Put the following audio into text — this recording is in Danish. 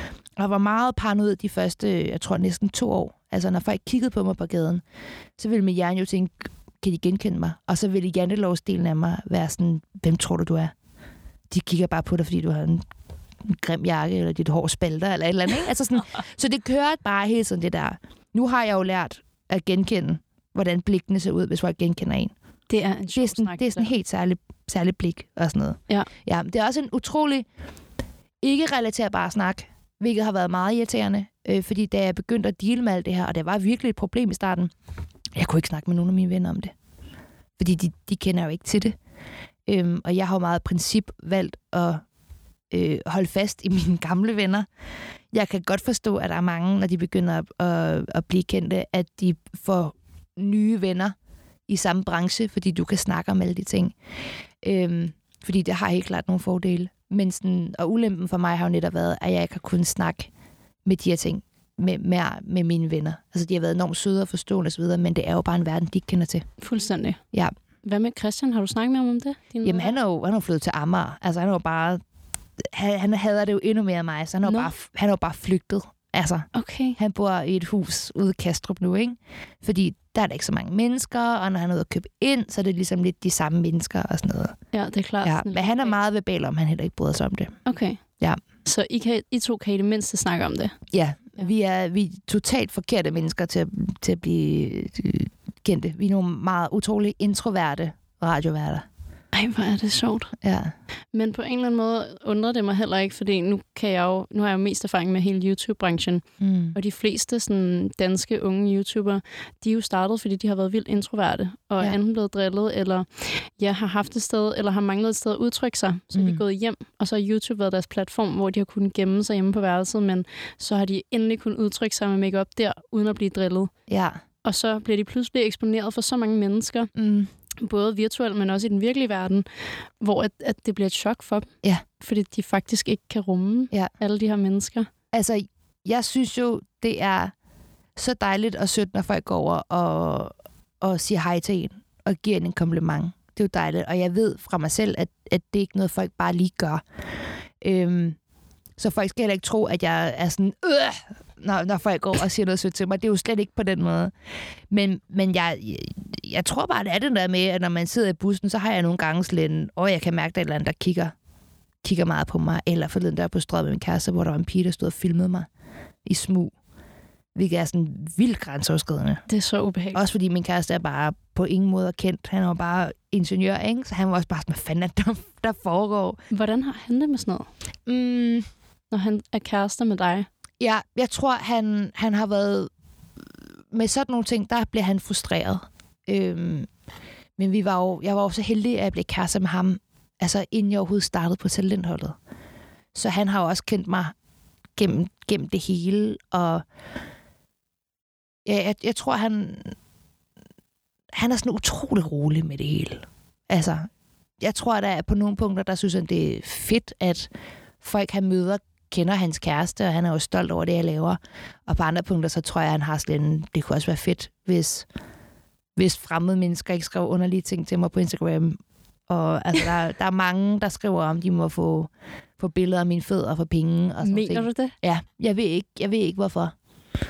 Og jeg var meget paranoid de første, jeg tror næsten to år. Altså når folk kiggede på mig på gaden, så ville min hjerne jo tænke, kan de genkende mig? Og så ville jantelovsdelen af mig være sådan, hvem tror du, du er? De kigger bare på dig, fordi du har en, en grim jakke, eller dit hår spalter, eller et eller andet. Ikke? Altså sådan, så det kører bare hele tiden, det der. Nu har jeg jo lært at genkende, hvordan blikkene ser ud, hvis folk genkender en. Det er en Det sjov er sådan, snak, det er sådan der. helt særligt særligt blik og sådan noget. Ja. ja men det er også en utrolig ikke relaterbar snak, hvilket har været meget irriterende, øh, fordi da jeg begyndte at deal med alt det her, og det var virkelig et problem i starten, jeg kunne ikke snakke med nogen af mine venner om det. Fordi de, de kender jo ikke til det. Øhm, og jeg har jo meget af princip valgt at øh, holde fast i mine gamle venner. Jeg kan godt forstå, at der er mange, når de begynder at, at, at blive kendte, at de får nye venner i samme branche, fordi du kan snakke om alle de ting. Øhm, fordi det har helt klart nogle fordele. Men sådan, og ulempen for mig har jo netop været, at jeg ikke har kunnet snakke med de her ting med, med, med mine venner. Altså, de har været enormt søde og forstående osv., men det er jo bare en verden, de ikke kender til. Fuldstændig. Ja. Hvad med Christian? Har du snakket med ham om det? Din Jamen, han er jo, han er jo flyttet til Amager. Altså, han er jo bare... Han, han hader det jo endnu mere end mig, så han er, jo Nå. bare, han er jo bare flygtet. Altså, Okay. han bor i et hus ude i Kastrup nu, ikke? Fordi der er der ikke så mange mennesker, og når han er ude at købe ind, så er det ligesom lidt de samme mennesker og sådan noget. Ja, det er klart. Ja, Sådan men han er lidt- meget verbal om, han heller ikke bryder sig om det. Okay. Ja. Så I, kan, I to kan i det mindste snakke om det. Ja, Ja. vi er, vi er totalt forkerte mennesker til at, til at blive øh, kendte. Vi er nogle meget utrolig introverte radioværter. Ej, hvor er det sjovt. Ja. Men på en eller anden måde undrer det mig heller ikke, fordi nu, kan jeg jo, nu har jeg jo mest erfaring med hele YouTube-branchen. Mm. Og de fleste sådan, danske unge YouTubere, de er jo startet, fordi de har været vildt introverte, og Ja. ja. enten blevet drillet, eller ja, har haft et sted, eller har manglet et sted at udtrykke sig. Så mm. de Mm. er gået hjem, og så har YouTube været deres platform, hvor de har kunnet gemme sig hjemme på værelset, men så har de endelig kunnet udtrykke sig med makeup der, uden at blive drillet. Ja. Og så bliver de pludselig eksponeret for så mange mennesker, Mm. både virtuelt, men også i den virkelige verden, hvor at, at det bliver et chok for dem. Ja. Fordi de faktisk ikke kan rumme Ja. alle de her mennesker. Altså, jeg synes jo, det er så dejligt og sødt, når folk går over og, og siger hej til en, og giver en en kompliment. Det er jo dejligt, og jeg ved fra mig selv, at, at det er ikke noget, folk bare lige gør. Øhm, så folk skal heller ikke tro, at jeg er sådan, øh, når, når folk går og siger noget sødt til mig. Det er jo slet ikke på den måde. Men, men jeg, jeg tror bare, det er det der med, at når man sidder i bussen, så har jeg nogle gange sådan en, åh, jeg kan mærke, der er et eller andet, der kigger kigger meget på mig. Eller forleden der på strøget med min kæreste, hvor der var en pige, der stod og filmede mig i smug. Hvilket er sådan vildt grænseoverskridende. Det er så ubehageligt. Også fordi min kæreste er bare på ingen måde kendt. Han er jo bare ingeniør, ikke? Så han var også bare sådan, hvad fanden er det, der, der foregår? Og hvordan har han det med sådan noget, Mm, når han er kærester med dig? ja, jeg tror, han, han har været... Med sådan nogle ting, der bliver han frustreret. Øhm, men vi var jo, jeg var jo så heldig, at jeg blev kærester med ham, altså inden jeg overhovedet startede på talentholdet. Så han har jo også kendt mig gennem, gennem det hele, og ja, jeg, jeg tror, han, han er sådan utrolig rolig med det hele. Altså, jeg tror da, at på nogle punkter, der synes han, det er fedt, at folk, han møder, kender hans kæreste, og han er jo stolt over det, jeg laver. Og på andre punkter, så tror jeg, han har sådan en, det kunne også være fedt, hvis hvis fremmede mennesker ikke skrev underlige ting til mig på Instagram. Og altså, der, der er mange, der skriver om, de må få, få billeder af mine fødder for penge. Og sådan nogle Mener ting. du det? Ja, jeg ved ikke, jeg ved ikke hvorfor.